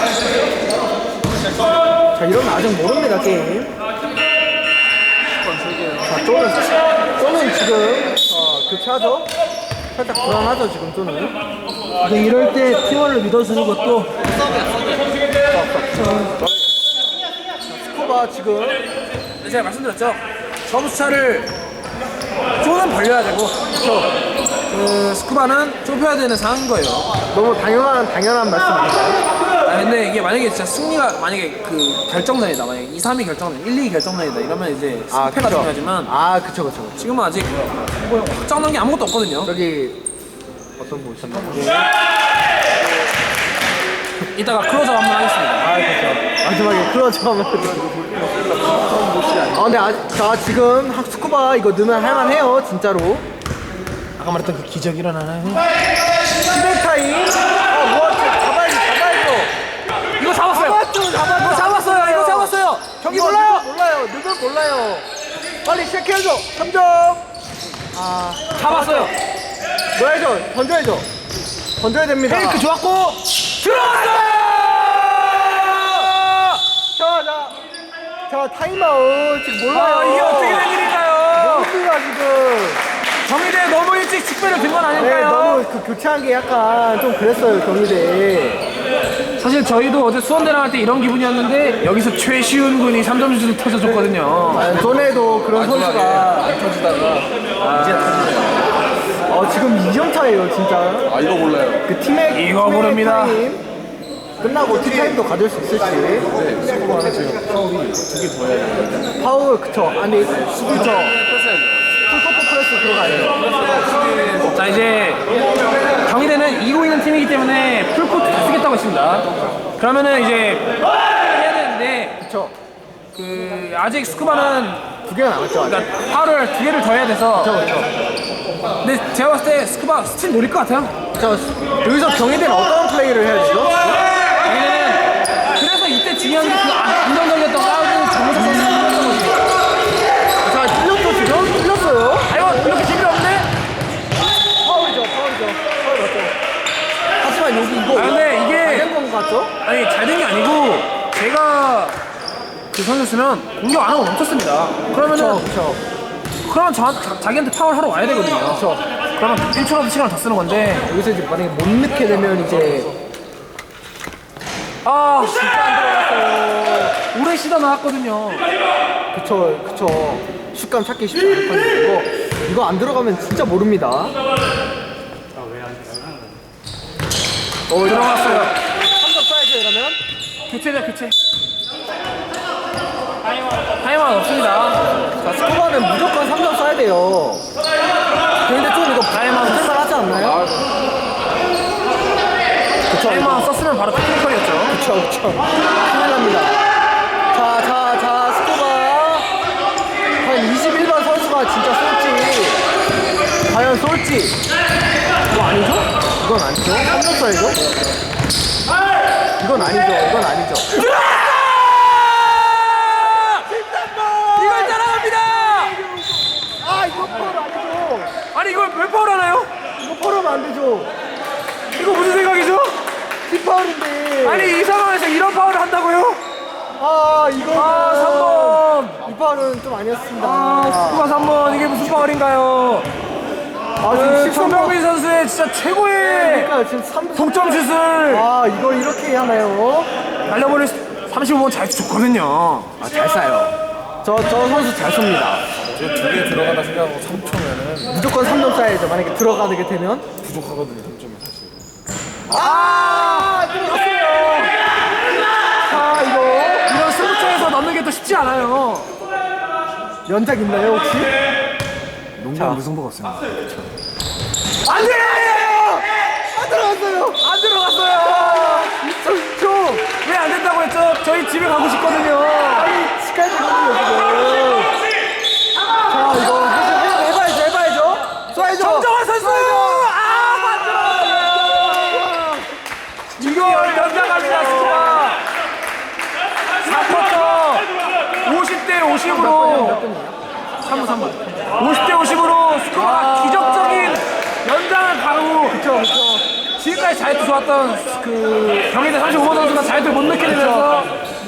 자, 이러면 아직 모릅니다, 게임. 자, 쪼는, 쪼는 지금, 어, 교체하죠? 살짝 불안하죠, 지금 쪼는. 근데 이럴 때 팀원을 믿어주는 것도 스코바 지금 제가 말씀드렸죠. 점수차를 쪼는 벌려야 되고 그 스쿠바는 좁혀야 되는 상황인 거예요. 너무 당연한, 당연한 말씀 아닌가요? 아 근데 이게 만약에 진짜 승리가 만약에 그 결정전이다 만약에 2, 3위 결정전 1, 2위 결정전이다 이러면 이제 아, 승패가 그쵸. 중요하지만 아, 그쵸, 그쵸. 그쵸. 지금은 아직 뭐 확정난 게 아무것도 없거든요 저기, 어떤 분 오셨나요? 이따가 클로즈업 한번 하겠습니다 아, 그쵸. 마지막에 클러치 하면. 아, 근데 아, 자, 지금 학- 스쿠바 이거 넣으면 할만해요, 진짜로. 아까 말했던 그 기적 일어나나요? 시백 타임. 아, 뭐, 잡아야지, 잡아야죠. 이거 잡았어요 잡았죠, 잡았죠. 이거 잡았어요 이거 잡았어요 경기 몰라요 몰라요, 누군 몰라요. 빨리 시작해야죠. 3점. 아, 잡았어요 넣어야죠. 던져야죠. 던져야 됩니다. 페이크 좋았고 들어갔어요 자, 자. 자, 타임아웃. 지금 몰라요. 아 이게 어떻게 된 일일까요 모르겠어요, 지금. 정의대 너무 일찍 직배를 든 건 네, 아닐까요? 너무 그 교체한 게 약간 좀 그랬어요, 경희대. 사실 저희도 어제 수원대랑 할 때 이런 기분이었는데 여기서 최시훈 군이 3점 슛을 터져줬거든요. 아, 전에도 그런 선수가 터지다가 이제 터지네요. 어, 지금 2점 차예요, 진짜. 아 이거 몰라요. 그 팀의 이거 팀의 모릅니다. 타임 끝나고 티타임도 가질 수 있을지. 네, 스코어는 지금 파울이 두개 더 해야 돼요. 파울, 그쵸. 아니, 수비죠. 풀코트 프레스 들어가요. 자 이제 경희대는 이고 있는 팀이기 때문에 풀코트 다 쓰겠다고 했습니다. 그러면은 이제 해야 되는데 그쵸. 그 아직 스쿠바는 두 개가 남았죠. 그러니까 파울을 두 개를 더 해야 돼서 그쵸, 그쵸. 근데 제가 봤을 때 스쿠바 스틸 노릴 것 같아요. 저, 여기서 경희대는 어떤 플레이를 해야 되죠? 경희대는 그래서 이때 중요한 게그 안정적이었던 사우드 정우석 선수 자, 찔렸죠, 지금? 찔렸어요. 아이고 이렇게 재미없네? 파울이죠, 파울이죠. 파울 맞죠. 하지만 여기 이거. 아, 근데 이게- 안된건 같죠? 아니 잘 된 게 아니고 제가 그 선수였으면 공격 안 하고 멈췄습니다. 그러면은 그쵸, 그쵸. 그러면 저, 자, 자기한테 파울 하러 와야 되거든요. 그쵸. 그러면 1초라도 시간을 더 쓰는 건데 여기서 이제 만약에 못 넣게 되면 이제 아, 진짜 안 들어갔어요. 오래 쉬다 나왔거든요. 그쵸, 그쵸. 슛감 찾기 쉽지 않을 거예요. 이거, 이거 안 들어가면 진짜 모릅니다. 어, 들어갔어요. 3점 써야죠, 이러면. 교체자 교체. 타임아웃 없습니다. 자, 스코어는 무조건 3점 써야 돼요. 근데 좀 이거 타임아웃. 쓸만 하지 않나요? 그쵸, 이거. 썼으면 바로 테크니컬이었죠. 그쵸, 그쵸. 큰일 납니다. 자, 자, 자, 스코가. 과연 21번 선수가 진짜 쏠지. 과연 쏠지. 이거 아니죠? 이건 아니죠? 3점 써야죠? 이건 아니죠, 이건 아니죠. 이걸 따라갑니다. 아, 이거 파울 아니죠? 아니 이걸 왜 파울하나요? 이거 파울하면 안 되죠? 이거 무슨 생각이죠? 뒷파울인데. 아니 이 상황에서 이런 파울을 한다고요? 아, 이거. 아 3번. 이 파울은 좀 아니었습니다. 아 스쿠바 3번 이게 무슨 파울인가요? 아, 그 지금 13번. 손병민 선수의 진짜 최고의 그러니까 지금 3점. 동점 슛을 아, 이걸 이렇게 하나요? 날려버릴 35번 잘 줬거든요. 아, 잘 쏴요. 저, 저 선수 잘 쏩니다. 두 개 들어가다 생각하고 3초면은 무조건 3점 쏴야죠. 만약에 들어가게 되면. 부족하거든요. 3점이 사실. 아, 들어갔어요. 자, 이거. 이런 승부처에서 넣는 게 또 쉽지 않아요. 연작 있나요, 혹시? 농구는 무승부가 없습니다. 안 돼! 안 들어갔어요! 안 들어갔어요. 2초, 2초! 왜 안 된다고 했죠? 저희 집에 가고 싶거든요. 아니, 시간이 되거든요, 지금. 자, 이거 해봐- 해봐야죠, 해봐야죠. 쏴야죠. 정정환 선수! 아, 안 들어갔어요. 이걸 연장합니다, 스쿠바. 4쿼터 50대 50으로 3분 3분 50대 50으로 스쿠바가 기적적인 연장을 가르고 그쵸, 그쵸. 지금까지 자유투 좋았던 그 경희대 35번 선수가 자유투를 못 넣게 되면서